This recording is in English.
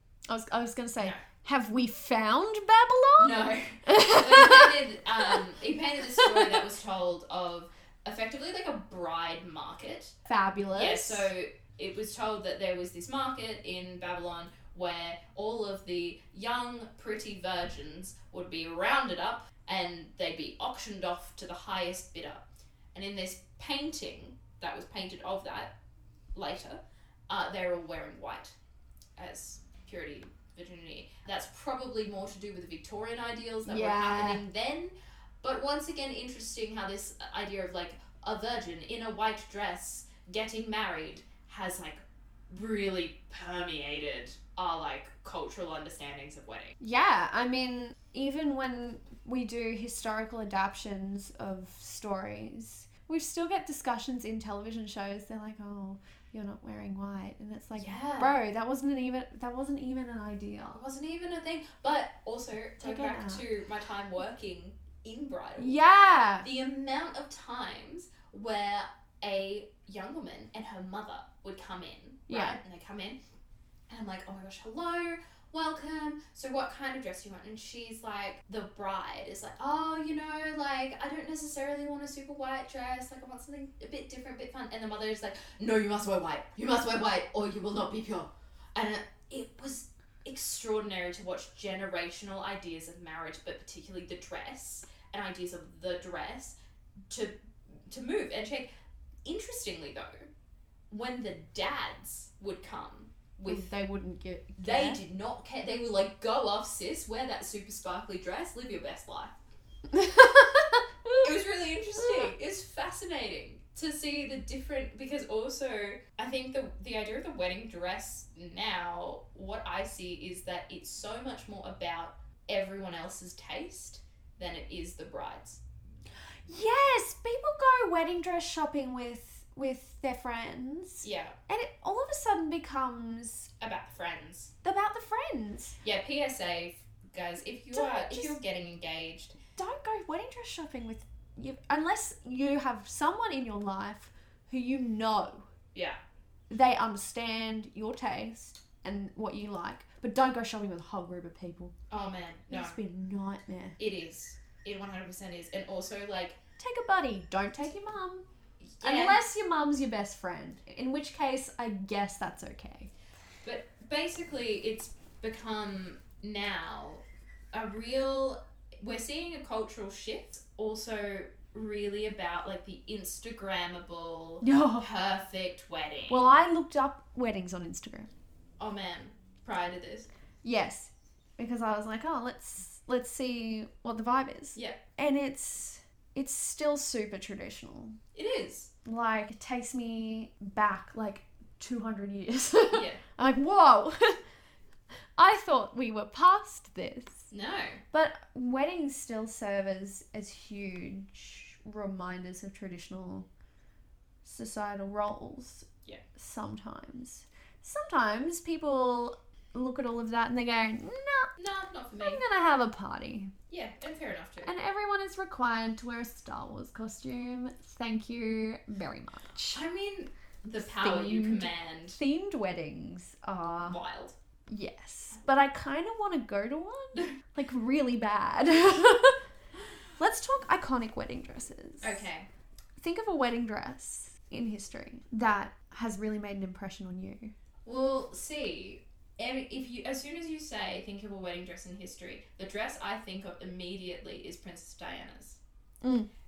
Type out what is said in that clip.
I was I was gonna say, No. have we found Babylon? no, he painted, um, he painted a story that was told of effectively like a bride market Fabulous. Yeah, so it was told that there was this market in Babylon where all of the young, pretty virgins would be rounded up and they'd be auctioned off to the highest bidder. And in this painting that was painted of that later, uh, they're all wearing white as purity, virginity. That's probably more to do with the Victorian ideals that were Yeah. happening then. But once again, interesting how this idea of like a virgin in a white dress getting married has like really permeated our like cultural understandings of wedding. Yeah, I mean, even when we do historical adaptions of stories, we still get discussions in television shows. They're like, "Oh, you're not wearing white," and it's like, Yeah. "Bro, that wasn't an even that wasn't even an idea." It wasn't even a thing. But also go Take it back out. to my time working in bridal. Yeah, The amount of times where a young woman and her mother would come in, right? Yeah. And they come in, and I'm like, oh my gosh, hello, welcome. So, what kind of dress do you want? And she's like, the bride is like, oh, you know, like, I don't necessarily want a super white dress. Like, I want something a bit different, a bit fun. And the mother is like, no, you must wear white. You must wear white, or you will not be pure. And it was extraordinary to watch generational ideas of marriage, but particularly the dress and ideas of the dress to to move and change. Interestingly, though, when the dads would come with they wouldn't get. they did not care. They were like, "Go off, sis. Wear that super sparkly dress. Live your best life." It was really interesting. It's fascinating to see the different because also I think the the idea of the wedding dress now, what I see is that it's so much more about everyone else's taste than it is the bride's. yes, people go wedding dress shopping with with their friends. Yeah, And it all of a sudden becomes about the friends. about the friends. Yeah, PSA, guys. If you Don't are if just- you're getting engaged, Don't go wedding dress shopping with you unless you have someone in your life who you know yeah, they understand your taste and what you like. But don't go shopping with a whole group of people. oh man, no, It's been a nightmare. it is. It one hundred percent is, and also like Take a buddy. Don't take your mum. yeah, Unless your mum's your best friend. In which case, I guess that's okay. But basically, it's become now a real. We're seeing a cultural shift, also really about like the Instagrammable No. perfect wedding. Well, I looked up weddings on Instagram. oh man, prior to this, Yes, because I was like, oh, let's let's see what the vibe is. Yeah. And it's it's still super traditional. it is. Like it takes me back like 200 years. Yeah, I'm like, whoa. I thought we were past this. no, But weddings still serve as, as huge reminders of traditional societal roles. Yeah. Sometimes. Sometimes people look at all of that and they go, no, no, not for me. I'm going to have a party. Yeah, and fair enough too. And everyone is required to wear a Star Wars costume. Thank you very much. I mean, the power you Themed. command, Themed weddings are. wild. Yes, but I kind of want to go to one, like really bad. Let's talk iconic wedding dresses. Okay, Think of a wedding dress in history that has really made an impression on you. Well, see, every, if you as soon as you say think of a wedding dress in history, the dress I think of immediately is Princess Diana's, Mm.